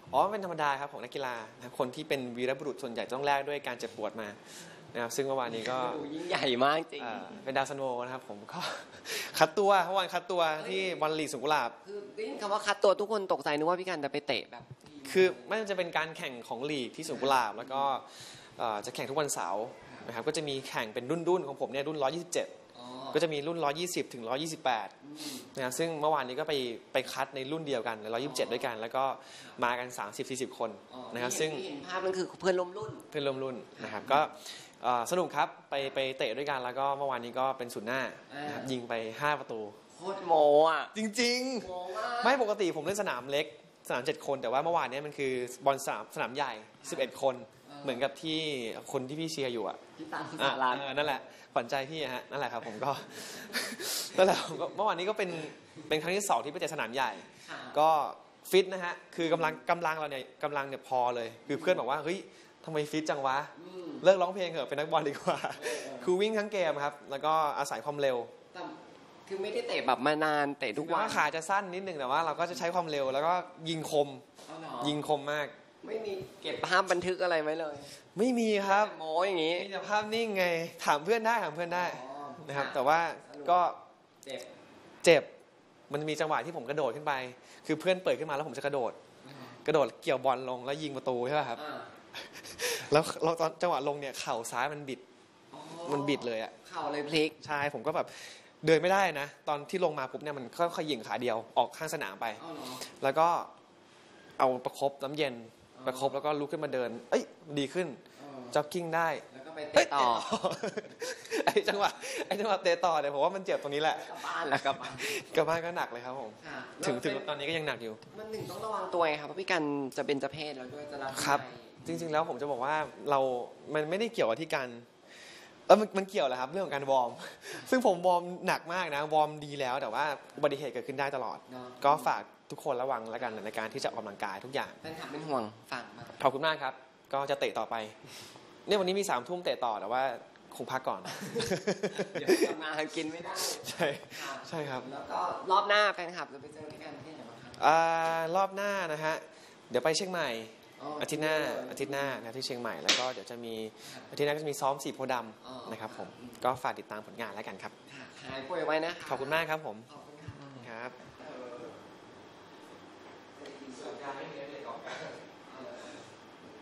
อ๋อเป็นธรรมดาครับของนักกีฬานะครับคนที่เป็นวีรบุรุษส่วนใหญ่ต้องแลกด้วยการเจ็บปวดมา นะครับซึ่งเมื่อวานนี้ก็ดูยิ่งใหญ่มากจริงเอ่อเป็นดาวซันโวนะครับผมก็คัดตัวเมื่อวานคัดตัวที่บอลลีกสุกุหลาบคือได้ยินคำว่าคัดตัวทุกคนตกใจนึกว่าพี่การจะไปเตะแบบ คือมันจะเป็นการแข่งของลีกที่สุกุหลาบแล้วก็เอ่อจะแข่งทุกวันเสาร์นะครับก็จะมีแข่งเป็นรุ่นๆของผมเนี่ยรุ่น 127 ก็จะมีรุ่น 120 ถึง 128นะครับซึ่งเมื่อวานนี้ก็ไปไปคัดในรุ่นเดียวกันใน127 ด้วยกัน แล้วก็มากัน 30-40 คนนะครับ ซึ่งที่เห็นภาพนั่นคือเพื่อนร่วมรุ่น เพื่อนร่วมรุ่นนะครับ ก็เอ่อสนุกครับ ไปไปเตะด้วยกัน แล้วก็เมื่อวานนี้ก็เป็นศูนย์หน้านะครับอ่ายิยิงไป 5 ประตู โคตรโมอะ จริงโมมากๆไม่ปกติผมเล่นสนามเล็กสนาม 7 คน แต่ว่าเมื่อวานเนี้มันคือบอลสนามสนามใหญ่ 11 คน เหมือนกับที่คนที่พี่เชียร์อยู่อะพี่ตังอะสารันเออนั่นแหละขวัญใจพี่อะฮะนั่นแหละครับผมก็ นั่นแหละผมก็เมื่อวานนี้ก็เป็นเป็นครั้งที่สองที่ไปเตะสนามใหญ่ค่ะก็ฟิตนะฮะคือกำลังกำลังเราเนี่ยกำลังเนี่ยพอเลย คือเพื่อนบอกว่าเฮ้ยทำไมฟิตจังวะอืมเลิกร้องเพลงเถอะเป็นนักบอลดีกว่า คือวิ่งทั้งเกมครับ แล้วก็อาศัยความเร็วแต่คือไม่ได้เตะแบบมานานเตะทุกวันว่าขาจะสั้นนิดนึงแต่ว่าเราก็จะใช้ความเร็วแล้วก็ยิงคมเอาเหรอยิงคมมาก ไม่มีเก็บภาพบันทึกอะไรไว้เลย ไม่มีครับโมอย่างนี้มีแต่ภาพนิ่งไง ถามเพื่อนได้ถามเพื่อนได้อ๋อนะครับค่ะแต่ว่าก็เจ็บเจ็บมันมีจังหวะที่ผมกระโดดขึ้นไป คือเพื่อนเปิดขึ้นมาแล้วผมจะกระโดด กระโดดเกี่ยวบอลลงแล้วยิงประตูใช่ป่ะครับอ่าแล้วเราตอนจังหวะลงเนี่ยเข่าซ้ายมันบิดอ๋อมันบิดเลยอะเข่าเลยพลิก ใช่ ผมก็แบบเดินไม่ได้นะ ตอนที่ลงมาปุ๊บเนี่ยมันค่อยๆยิงขาเดียวออกข้างสนามไปเอาเหรอแล้วก็เอาประคบน้ำเย็น ประคบแล้วก็ลุกขึ้นมาเดิน เอ้ยดีขึ้นเออจ็อกกิ้งได้แล้วก็ไปเอ้เตะยต่อไอ้จังหวะไอ้จังหวะเตะต่อเนี่ยผมว่ามันเจ็บตรงนี้แหละกลับบ้านแล้วกลับบ้านกลับบ้านก็หนักเลยครับผมค่ะถึงถึงแล้วตอนนี้ก็ยังหนักอยู่ มันถึงต้องระวังตัวไงครับเพราะพี่กันจะเป็นจะเพศแล้วด้วยจะรับครับ จริง ๆ แล้วผมจะบอกว่าเรามันไม่ได้เกี่ยวกับที่การเออมันมันเกี่ยวแหละครับเรื่องของการวอร์ม ซึ่งผมวอร์มหนักมากนะวอร์มดีแล้วแต่ว่าอุบัติเหตุเกิดขึ้นได้ตลอดเนาะก็ฝาก ทุกคนระวังแล้วกันในการที่จะออกกำลังกายทุกอย่างแฟนคลับเป็นห่วงฝากมาขอบคุณมากครับ ก็จะเตะต่อไปเนี่ยวันนี้มีสามทุ่มเตะต่อแต่ว่าคงพักก่อนเดี๋ยวทำงานกินไม่ได้ใช่ใช่ครับ แล้วก็รอบหน้าแฟนคลับจะไปเจอที่กันที่ไหนบ้างครับอ่ารอบหน้านะฮะเดี๋ยวไปเชียงใหม่อ๋อออาทิตย์หน้าอาทิตย์หน้านะที่เชียงใหม่แล้วก็เดี๋ยวจะมีอาทิตย์หน้าก็จะมีซ้อมสีโพธิ์ดอ๋อำนะครับผมก็ฝากติดตามผลงานแล้วกันครับค่ะหายป่วยไว้นะคะขอบคุณมากครับผมขอบคุณค่ Cái 个